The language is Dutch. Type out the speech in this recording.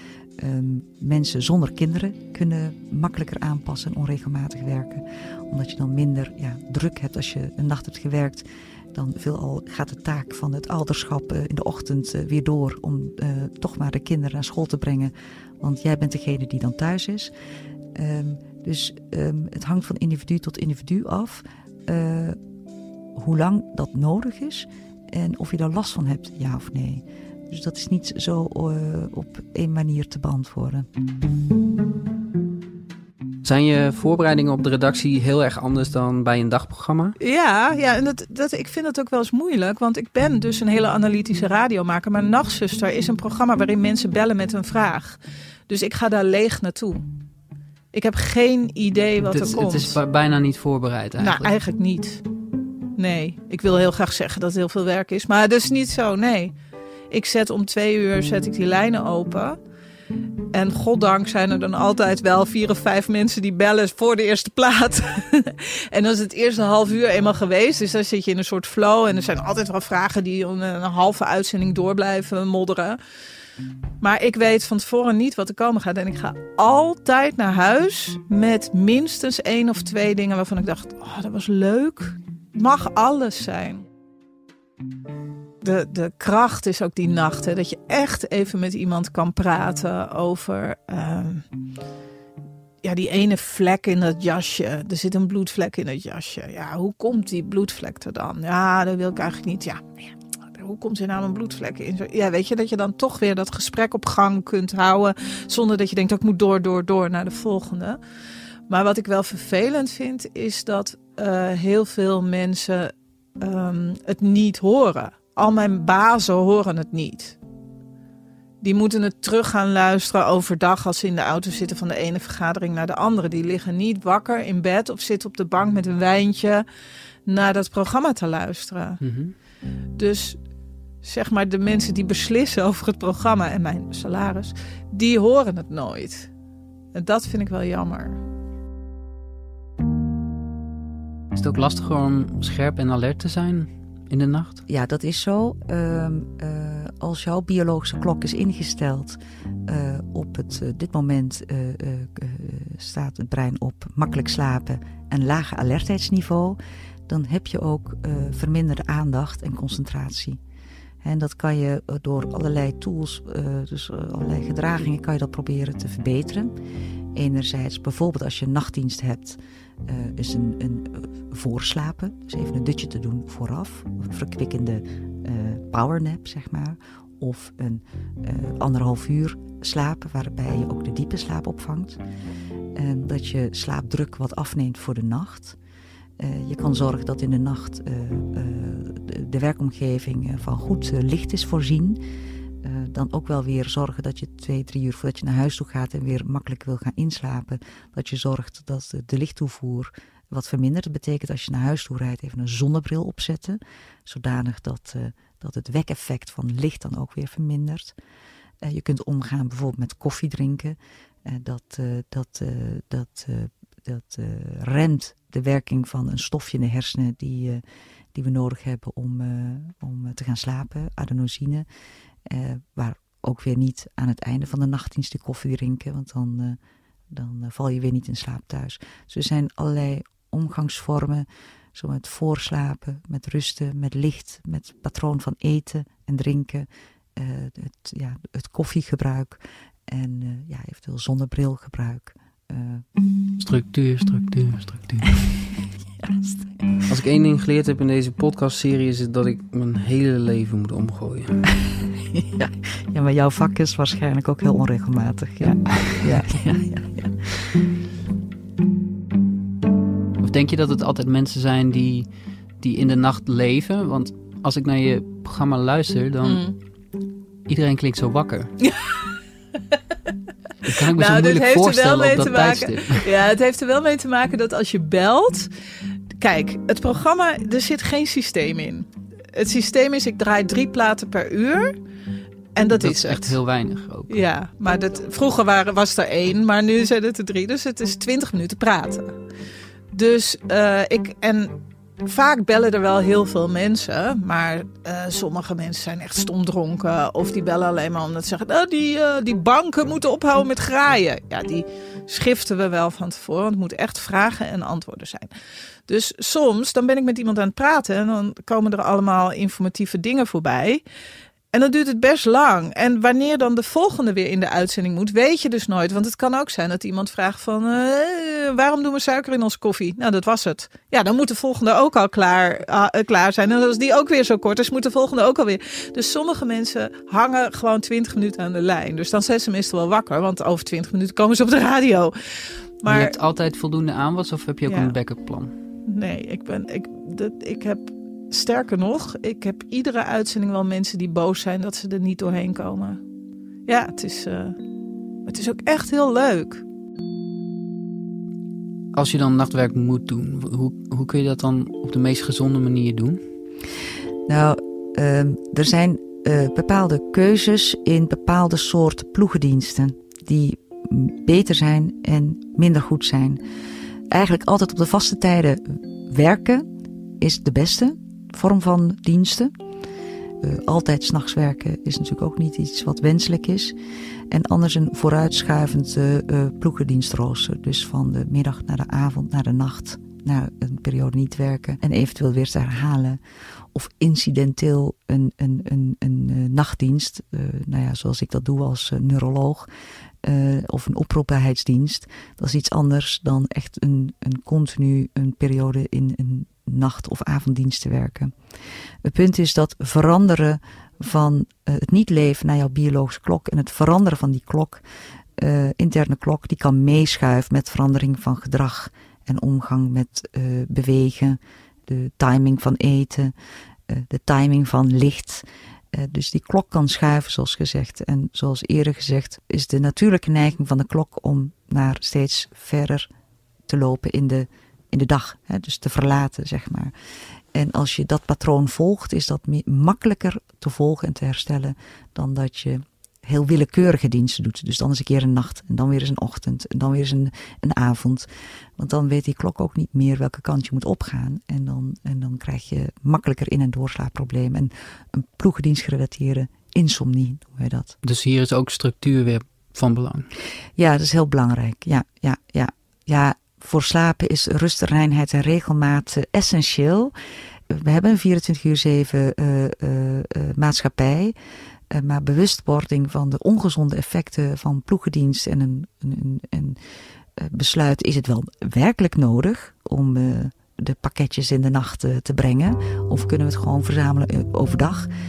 Ehm, mensen zonder kinderen kunnen makkelijker aanpassen en onregelmatig werken. Omdat je dan minder ja, druk hebt als je een nacht hebt gewerkt dan veelal gaat de taak van het ouderschap eh, in de ochtend eh, weer door om toch maar de kinderen naar school te brengen. Want jij bent degene die dan thuis is. Um, dus um, het hangt van individu tot individu af hoe lang dat nodig is en of je daar last van hebt, ja of nee. Dus dat is niet zo uh, op één manier te beantwoorden. Zijn je voorbereidingen op de redactie heel erg anders dan bij een dagprogramma? Ja, ja en dat, dat, ik vind het ook wel eens moeilijk. Want ik ben dus een hele analytische radiomaker. Maar Nachtzuster is een programma waarin mensen bellen met een vraag. Dus ik ga daar leeg naartoe. Ik heb geen idee wat het, er komt. Het is bijna niet voorbereid eigenlijk. Nou, eigenlijk niet. Nee, ik wil heel graag zeggen dat het heel veel werk is. Maar dat is niet zo, nee. Ik zet om twee uur zet ik die lijnen open... En goddank zijn er dan altijd wel vier of vijf mensen die bellen voor de eerste plaat. en is het eerste half uur eenmaal geweest. Dus dan zit je in een soort flow. En er zijn altijd wel vragen die een, een halve uitzending door blijven modderen. Maar ik weet van tevoren niet wat er komen gaat. En ik ga altijd naar huis met minstens één of twee dingen waarvan ik dacht: oh, dat was leuk. Mag alles zijn de, de kracht is ook die nacht. Dat je echt even met iemand kan praten over. Uh, ja, die ene vlek in dat jasje. Er zit een bloedvlek in het jasje. Ja, hoe komt die bloedvlek er dan? Ja, dat wil ik eigenlijk niet. Ja, hoe komt er nou een bloedvlek in? Ja, weet je, dat je dan toch weer dat gesprek op gang kunt houden. Zonder dat je denkt, dat ik moet door, door, door naar de volgende. Maar wat ik wel vervelend vind, is dat uh, heel veel mensen um, het niet horen al mijn bazen horen het niet. Die moeten het terug gaan luisteren overdag als ze in de auto zitten van de ene vergadering naar de andere. Die liggen niet wakker in bed of zitten op de bank met een wijntje naar dat programma te luisteren. Mhm. Dus zeg maar de mensen die beslissen over het programma en mijn salaris, die horen het nooit. En dat vind ik wel jammer. Is het ook lastiger om scherp en alert te zijn in de nacht? Ja, dat is zo. Ehm, eh, als jouw biologische klok is ingesteld uh, op het, uh, dit moment staat het brein op makkelijk slapen en lage alertheidsniveau, dan heb je ook verminderde aandacht en concentratie. En dat kan je door allerlei tools, dus allerlei gedragingen, kan je dat proberen te verbeteren. Enerzijds bijvoorbeeld als je nachtdienst hebt, uh, is een, een uh, voorslapen. Dus even een dutje te doen vooraf. Een verkwikkende uh, powernap, zeg maar. Of een anderhalf uur slapen, waarbij je ook de diepe slaap opvangt. En dat je slaapdruk wat afneemt voor de nacht. je kan zorgen dat in de nacht de, werkomgeving van goed licht is voorzien. Uh, dan ook wel weer zorgen dat je twee, drie uur voordat je naar huis toe gaat en weer makkelijk wil gaan inslapen, dat je zorgt dat de, lichttoevoer wat vermindert. Dat betekent als je naar huis toe rijdt even een zonnebril opzetten, zodanig dat, uh, dat het wekeffect van licht dan ook weer vermindert. Uh, je kunt omgaan bijvoorbeeld met koffie drinken. dat dat, dat, dat remt de werking van een stofje in de hersenen die, die we nodig hebben om, om te gaan slapen, adenosine. Uh, waar ook weer niet aan het einde van de nachtdienst de koffie drinken, want dan, uh, dan uh, val je weer niet in slaap thuis. Dus er zijn allerlei omgangsvormen, zo met voorslapen, met rusten, met licht, met patroon van eten en drinken, het, ja, het koffiegebruik en ja, eventueel zonnebrilgebruik. structuur, structuur, structuur. Als ik één ding geleerd heb in deze podcastserie is het dat ik mijn hele leven moet omgooien. ja, ja, maar jouw vak is waarschijnlijk ook heel onregelmatig. Ja. ja, ja, ja, Of denk je dat het altijd mensen zijn die, die in de nacht leven? Want als ik naar je programma luister, dan... Mm. Iedereen klinkt zo wakker. Dat kan ik me Nou, zo heeft er wel mee te maken. Ja, het heeft er wel mee te maken dat als je belt. Kijk, het programma, er zit geen systeem in. Het systeem is, ik draai drie platen per uur. En dat, Dat is het. echt heel weinig ook. Ja, maar dat, vroeger waren, was er één, maar nu zijn het er drie. Dus het is twintig minuten praten. Dus eh, ik. En vaak bellen er wel heel veel mensen. Maar eh, sommige mensen zijn echt stomdronken. Of die bellen alleen maar omdat ze zeggen. Oh, die, eh, die banken moeten ophouden met graaien. Ja, die schiften we wel van tevoren. Want het moet echt vragen en antwoorden zijn. Dus soms dan ben ik met iemand aan het praten. En dan komen er allemaal informatieve dingen voorbij. En dan duurt het best lang. En wanneer dan de volgende weer in de uitzending moet, weet je dus nooit. Want het kan ook zijn dat iemand vraagt van... eh, waarom doen we suiker in onze koffie? Nou, dat was het. Ja, dan moet de volgende ook al klaar, ah, eh, klaar zijn. En als die ook weer zo kort is, moet de volgende ook alweer. Dus sommige mensen hangen gewoon 20 minuten aan de lijn. Dus dan zijn ze meestal wel wakker. Want over 20 minuten komen ze op de radio. Maar... Maar Je hebt altijd voldoende aanwas of heb je ook Ja. een backup plan? Nee, ik ben. Ik, dat, ik heb. Sterker nog, ik heb iedere uitzending wel mensen die boos zijn dat ze er niet doorheen komen. Ja, het is. eh, het is ook echt heel leuk. Als je dan nachtwerk moet doen, hoe, hoe kun je dat dan op de meest gezonde manier doen? Nou, ehm, er zijn eh, bepaalde keuzes in bepaalde soorten ploegendiensten die beter zijn en minder goed zijn. Eigenlijk altijd op de vaste tijden werken is de beste vorm van diensten. Eh, altijd s'nachts werken is natuurlijk ook niet iets wat wenselijk is. En anders een vooruitschuivend eh, ploegendienstrooster. Dus van de middag naar de avond, naar de nacht, naar een periode niet werken. En eventueel weer te herhalen of incidenteel een, een, een, een nachtdienst, nou ja, zoals ik dat doe als neuroloog, eh, of een oproepbaarheidsdienst. Dat is iets anders dan echt een, een continu een periode in een nacht- of avonddienst te werken. Het punt is dat veranderen van eh, het niet leven naar jouw biologische klok en het veranderen van die klok, eh, interne klok, die kan meeschuiven met verandering van gedrag en omgang met bewegen, de timing van eten, de timing van licht. Eh, dus die klok kan schuiven, zoals gezegd. En zoals eerder gezegd, is de natuurlijke neiging van de klok om naar steeds verder te lopen in de, in de dag. Hè, dus te verlaten, zeg maar. En als je dat patroon volgt, is dat makkelijker te volgen en te herstellen dan dat je heel willekeurige diensten doet. Dus dan eens een keer een nacht en dan weer eens een ochtend en dan weer eens een, een avond. Want dan weet die klok ook niet meer welke kant je moet opgaan. En dan, en dan krijg je makkelijker in- en doorslaapprobleem. En een ploegendienstgerelateerde insomnie noemen wij dat. Dus hier is ook structuur weer van belang. Ja, dat is heel belangrijk. Ja, ja, ja. Ja, voor slapen is rust, reinheid en regelmaat eh, essentieel. We hebben een 24 uur 7 eh, eh, eh, maatschappij. Eh, maar bewustwording van de ongezonde effecten van ploegendienst en een, een, eh, besluit: is het wel werkelijk nodig om eh, de pakketjes in de nacht te brengen? Of kunnen we het gewoon verzamelen overdag?